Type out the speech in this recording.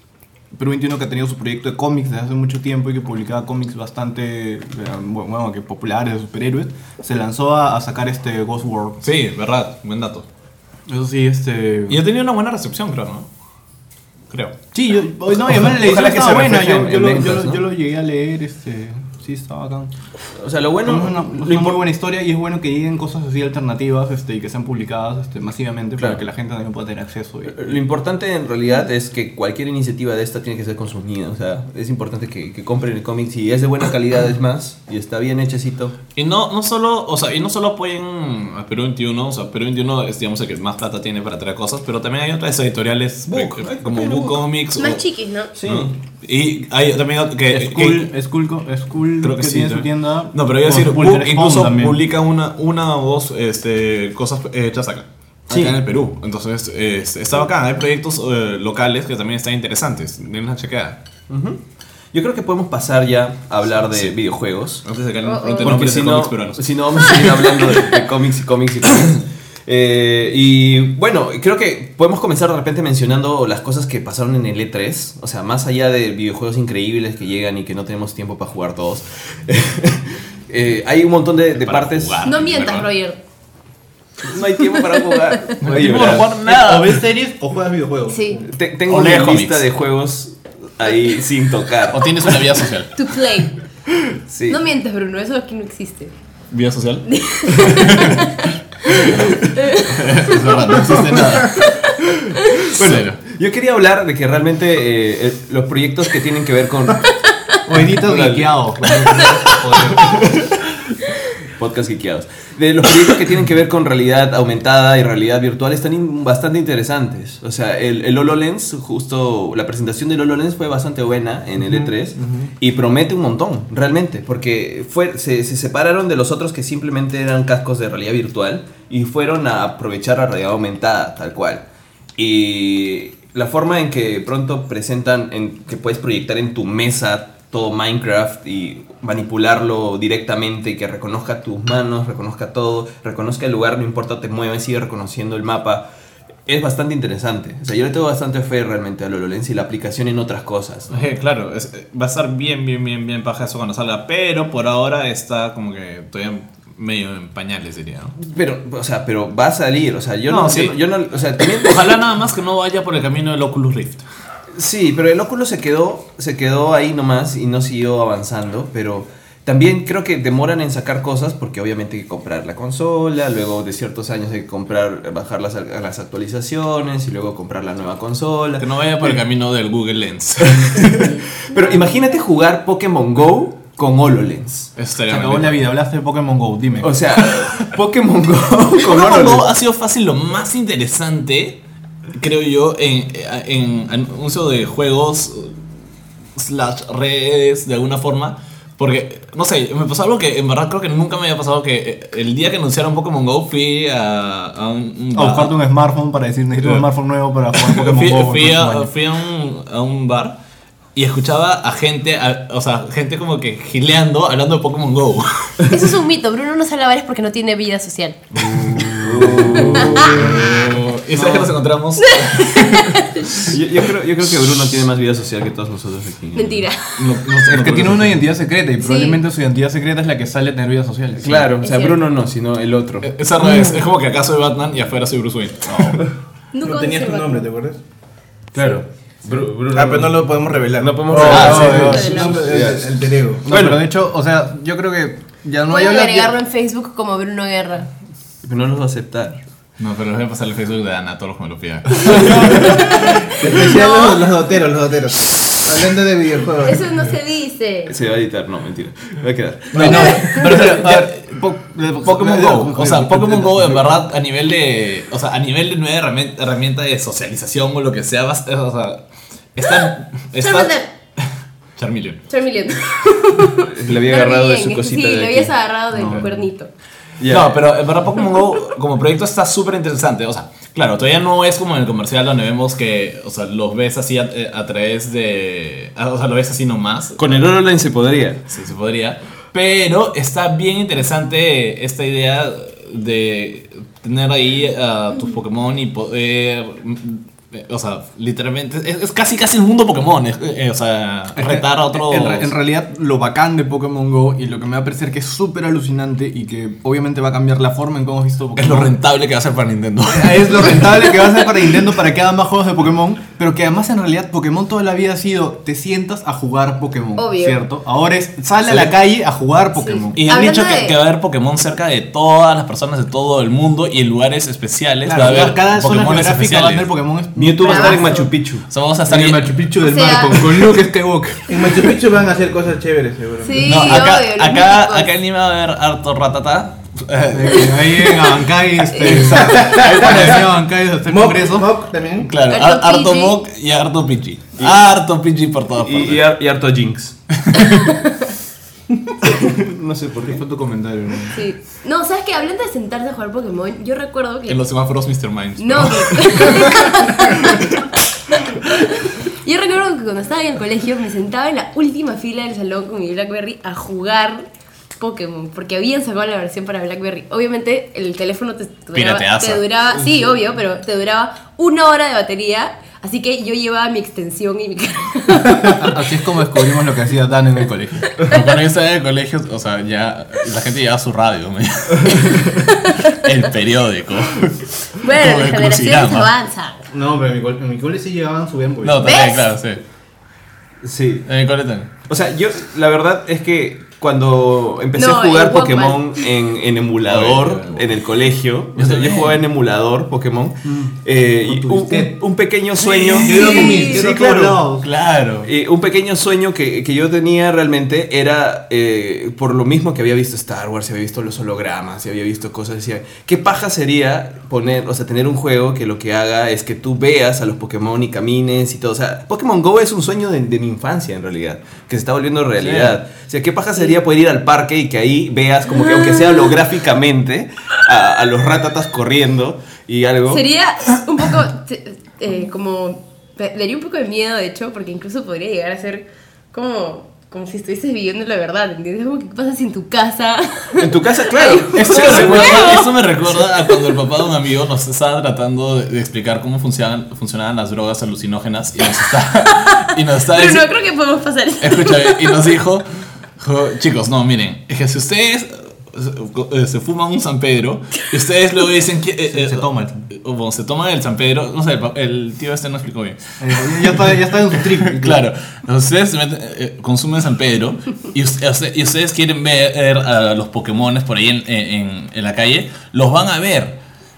Perú 21 que ha tenido su proyecto de cómics desde hace mucho tiempo y que publicaba cómics bastante, eh, bueno, bueno, que populares de superhéroes, se lanzó a, a sacar este Ghost World. Sí, verdad, buen dato. Eso sí, este... Y ha tenido una buena recepción, creo, ¿no? Creo. Sí, yo, hoy no, y además la edición Ojalá que estaba se buena, refleje yo, en- yo en lo, ventas, yo lo- ¿no? yo lo llegué a leer, este... Sí, estaba bacán. O sea, lo Es bueno. una, lo es una muy impor- buena historia y es bueno que lleguen cosas así alternativas este, y que sean publicadas este, masivamente Claro. para que la gente también pueda tener acceso. y- Lo importante en realidad es que cualquier iniciativa de esta tiene que ser consumida. O sea, es importante que, que compren el cómic si es de buena calidad, es más, y está bien hechecito. Y no, no solo, o sea, y no solo apoyen a Perú 21, o sea, Perú 21 es, digamos, el que más plata tiene para traer cosas, pero también hay otras editoriales Book, eh, hay que como apoyar a Book Book. Comics. Más o- chiquis, ¿no? Sí. ¿no? Y hay también otro- que, Es que- cool, es cool, co- es cool Eh, creo que, que, sí, tiene ¿no? su tienda. No, pero yo iba a con decir, su Book Pulitzer incluso Spawn también. publica una, una o dos este, cosas hechas acá. Sí. Acá en el Perú. Entonces, es- está bacán. Hay proyectos eh, locales que también están interesantes. Den una chequeada. Yo creo que podemos pasar ya a hablar de videojuegos. Antes de que Oh, alguien oh. pregunte Porque nombres si de no, cómics peruanos. si no vamos a seguir hablando de, de cómics y cómics y cómics. Eh, y bueno, creo que podemos comenzar de repente mencionando las cosas que pasaron en el E3. O sea, más allá de videojuegos increíbles que llegan y que no tenemos tiempo para jugar todos. Eh, hay un montón de, de Para partes. jugar. No mientas, ¿verdad? Roger. No hay tiempo para jugar. No Voy a hay tiempo para llorar. jugar nada. O ves series o juegas videojuegos. Sí. Te- tengo O una lee lista cómics. de juegos ahí sin tocar. O tienes una vida social. To play. Sí. No mientes, Bruno, eso aquí no existe. Vía social. es verdad, no existe nada. Bueno, yo quería hablar de que realmente eh, eh, los proyectos que tienen que ver con Buenito guiqueado. podcast geekeados, de los proyectos que tienen que ver con realidad aumentada y realidad virtual están in- bastante interesantes. O sea, el, el HoloLens, justo la presentación del HoloLens fue bastante buena en el E3 y promete un montón, realmente, porque fue, se, se separaron de los otros que simplemente eran cascos de realidad virtual y fueron a aprovechar la realidad aumentada, tal cual. Y la forma en que pronto presentan, en que puedes proyectar en tu mesa todo Minecraft y manipularlo directamente y que reconozca tus manos, reconozca todo, reconozca el lugar, no importa, te mueves, sigue reconociendo el mapa. Es bastante interesante. O sea, yo le tengo bastante fe realmente a HoloLens y la aplicación en otras cosas. ¿no? Eh, claro, es- eh, va a estar bien, bien, bien, bien paja eso cuando salga, pero por ahora está como que todavía medio en pañales, diría. ¿no? Pero, o sea, pero va a salir. O sea, yo no, No, yo sí. no- yo no- o sea, también- Ojalá nada más que no vaya por el camino del Oculus Rift. Sí, pero el óculo se quedó, se quedó ahí nomás y no siguió avanzando, pero también creo que demoran en sacar cosas porque obviamente hay que comprar la consola, luego de ciertos años hay que comprar, bajar las, las actualizaciones y luego comprar la nueva consola. Que no vaya por el camino del Google Lens. Pero imagínate jugar Pokémon Go con HoloLens. Eso Se estaría acabó la magnífico. vida, hablaste de Pokémon Go, dime. O sea, Pokémon Go con Pokémon Go HoloLens. ha sido fácil lo más interesante, creo yo, en, en anuncio de juegos slash redes de alguna forma. Porque, no sé, me pasó algo que en verdad creo que nunca me había pasado que eh, el día que anunciaron Pokémon Go fui a, a un... A buscarte un smartphone para decir, necesito un Claro. smartphone nuevo para jugar Pokémon fui, Go. el fui próximo a, año. fui a un, a un bar y escuchaba a gente, a- o sea, gente como que gileando hablando de Pokémon Go. Eso es un mito. Bruno no sale a bares porque no tiene vida social. y sabes que nos encontramos... Yo, yo creo, yo creo que Bruno tiene más vida social que todos nosotros aquí. Mentira. no- no- Es no- que tiene una identidad secreta y Sí. probablemente su identidad secreta es la que sale a tener vidas sociales. Claro, o sea, Es cierto. Bruno no, sino el otro. Es al revés, Eh, es como que acá soy Batman y afuera soy Bruce Wayne. Nunca No vas a tenías ser tu Batman. nombre, ¿te acuerdas? Claro. Bru- Bruno Ah, pero no lo podemos revelar. No podemos revelar. Ah, sí, sí, sí, no, sí, no, sí. el- el- El terego. No, pero de hecho, o sea, yo creo que ya no hay Pueden hablar. agregarlo en Facebook como Bruno Guerra. Pero no los va a aceptar. No, pero les voy a pasar el Facebook de Ana a todos los que me lo pidan. Especial los, los doteros, los doteros. Hablando de videojuegos. Eso no se dice. Se va a editar, no, mentira. Va a quedar. No, no, pero, pero, a ver, po- Pokémon Go, o sea, Pokémon Go en verdad. verdad a nivel de, o sea, a nivel de nueva herramien- herramienta de socialización o lo que sea, vas- o sea, está, está Charmander. Charmeleon. Charmeleon. Le había No, agarrado de bien, este su cosita Sí, de lo aquí. habías agarrado del cuernito. Ya. No, pero en verdad Pokémon Go como proyecto está súper interesante. O sea, claro, todavía no es como en el comercial donde vemos que, o sea, los ves así a, eh, a través de, o sea, lo ves así nomás. Con el HoloLens se podría. Sí, se podría. Pero está bien interesante esta idea de tener ahí a tus Pokémon y poder. mm, eh, O sea, literalmente. Es, es casi casi el mundo Pokémon. es- eh, o sea, Es que, retar a otros. En, re- en realidad, lo bacán de Pokémon Go y lo que me va a parecer que es súper alucinante y que obviamente va a cambiar la forma en cómo hemos visto es lo Pokémon. rentable que va a ser para Nintendo. Es lo rentable que va a ser para Nintendo para que hagan más juegos de Pokémon, pero que además en realidad Pokémon toda la vida ha sido te sientas a jugar Pokémon, Obvio. ¿cierto? Ahora es sal a la calle a jugar Pokémon. Y han Hablando dicho que, de- que va a haber Pokémon cerca de todas las personas de todo el mundo y en lugares especiales. Claro, va a haber cada zona Pokémones geográfica va a tener especiales. Pokémon. Mewtwo va a estar en Bravazo. Machu Picchu. O sea, vamos a estar el Machu Picchu del O sea- mar con, con Luke Skywalker. En Machu Picchu van a hacer cosas chéveres, seguro. Sí, No, acá, obvio. los acá, míticos. acá en Lima va a haber harto ratatá. Eh, Ahí en Ah, Abancay, este, ahí parecía Abancay, este Mock, congreso. Mock también. Claro, Harto har- harto Pidgey. Mock y harto Pichi. Harto Pichi por todas Y, y partes. har- y harto Jinx. No sé por qué fue tu comentario. ¿no? Sí. No, ¿sabes qué? Hablando de sentarse a jugar Pokémon, yo recuerdo que. En los semáforos Mr. Minds. No. Yo recuerdo que cuando estaba en el colegio me sentaba en la última fila del salón con mi Blackberry a jugar Pokémon, porque habían sacado la versión para Blackberry. Obviamente el teléfono te duraba, Pirateaza. te duraba, sí, obvio, pero te duraba una hora de batería, así que yo llevaba mi extensión y mi Así es como descubrimos lo que hacía Dan en el colegio. Cuando yo estaba en el colegio, o sea, ya la gente llevaba su radio. me- el periódico. Bueno, Como las el generaciones crucigrama. avanzan. No, pero en mi, cole sí llegaban su bien No, también, claro, sí. Sí. En el cole también. O sea, yo la verdad es que cuando empecé No, a jugar en Walkman. Pokémon en, en emulador, en el colegio, o sea, yo jugaba en emulador Pokémon, eh, y Con tu un, disquete. un- un pequeño sueño. yo iba con mi- Sí, yo iba con claro. lados. Claro. Eh, un pequeño sueño que, que yo tenía realmente era eh, por lo mismo que había visto Star Wars, y había visto los hologramas, y había visto cosas. Decía, ¿qué paja sería poner, o sea, tener un juego que lo que haga es que tú veas a los Pokémon y camines y todo? O sea, Pokémon Go es un sueño de, de mi infancia en realidad, que se está volviendo realidad. O sea, ¿qué paja sería poder ir al parque y que ahí veas, como que aunque sea holográficamente, a, a los ratatas corriendo y algo? Sería un poco te- eh, como. me Daría un poco de miedo, de hecho, porque incluso podría llegar a ser como. Como si estuvieses viviendo la verdad, ¿entiendes? Como que pasas en tu casa. En tu casa, claro. Eso me, Pero recuerda, huevo. eso me recuerda a cuando el papá de un amigo nos estaba tratando de, de explicar cómo funcionaban, funcionaban las drogas alucinógenas y nos estaba, y nos estaba Pero no dic- creo que podemos pasar eso. escúchame, y nos dijo, jo, chicos, no, miren, es que si ustedes eh, se fuman un San Pedro y ustedes luego dicen que... eh, eh, Se toma el- o bueno, se toman el San Pedro, no sé, el, pa- el tío este no explicó bien. Eh, ya, está, ya está en su trip. Claro, ustedes se meten, eh, consumen San Pedro y, us- usted- y ustedes quieren ver a los Pokémones por ahí en, en- en la calle, los van a ver.